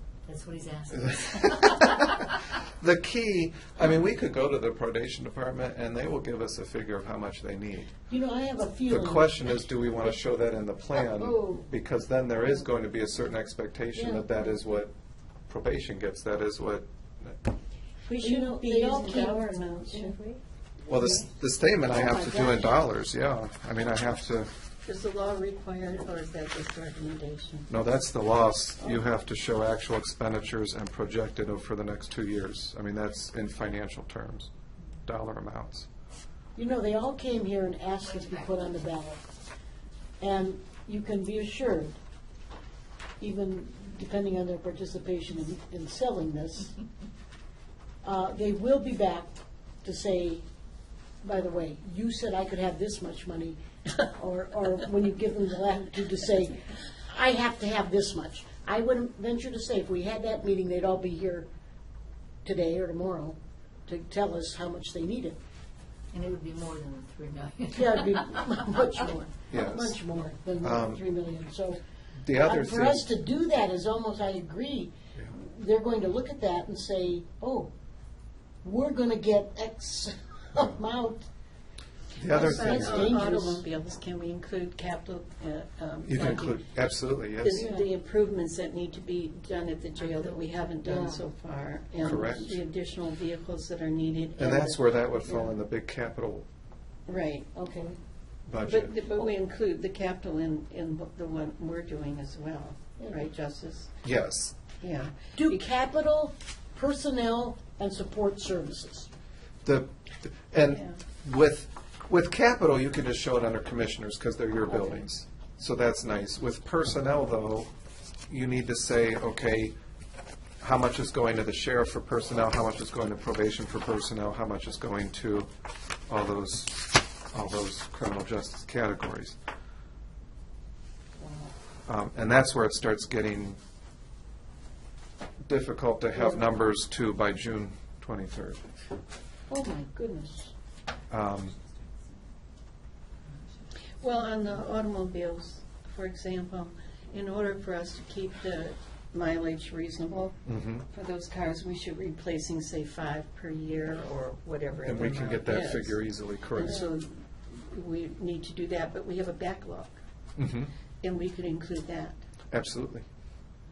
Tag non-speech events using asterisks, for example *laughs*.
That's what he's asking. the key, I mean, we could go to the probation department and they will give us a figure of how much they need. You know, I have a The feeling. question is, do we want to show that in the plan? Oh. Because then there is going to be a certain expectation Yeah. that that is what probation gets, that is what, We You know, shouldn't be they all using keep- dollar amounts, should we? well, the, s- the statement I Oh have my to do in gosh. dollars, yeah. I mean, I have to, Does the law require, it, or is that just a recommendation? no, that's the loss. You have to show actual expenditures and projected over for the next two years. I mean, that's in financial terms, dollar amounts. You know, they all came here and asked us to be put on the ballot. And you can be assured, even depending on their participation in, in selling this, uh, they will be back to say, by the way, you said I could have this much money, or, or when you give them the latitude to say, I have to have this much. I wouldn't venture to say, if we had that meeting, they'd all be here today or tomorrow to tell us how much they needed. And it would be more than the three million. Yeah, it'd be much more, Yes. much more than Um, three million, so. The other uh, thing. For us to do that is almost, I agree, they're going to look at that and say, oh, we're gonna get X *laughs* amount. The other Yes, thing, that's Besides uh, dangerous. automobiles, can we include capital? uh, um, you can like include, absolutely, yes. The the improvements that need to be done at the jail that we haven't done Yeah. so far. Correct. And the additional vehicles that are needed. And that's where that would fall Yeah. in the big capital Right. Okay, budget. But, but we include the capital in, in the one we're doing as well, right, Justice? Yes, Yeah. do capital, personnel, and support services. the, and with, with capital, you can just show it under commissioners, because they're your buildings. So that's nice. With personnel, though, you need to say, okay, how much is going to the sheriff for personnel, how much is going to probation for personnel, how much is going to all those, all those criminal justice categories. Um, And that's where it starts getting difficult to have numbers to by June twenty-third. Oh, my goodness. Um, Well, on the automobiles, for example, in order for us to keep the mileage reasonable mhm. for those cars, we should be replacing, say, five per year or whatever. And we can get the that amount figure is. easily, And correct. so we need to do that, but we have a backlog, Mhm. and we could include that. Absolutely.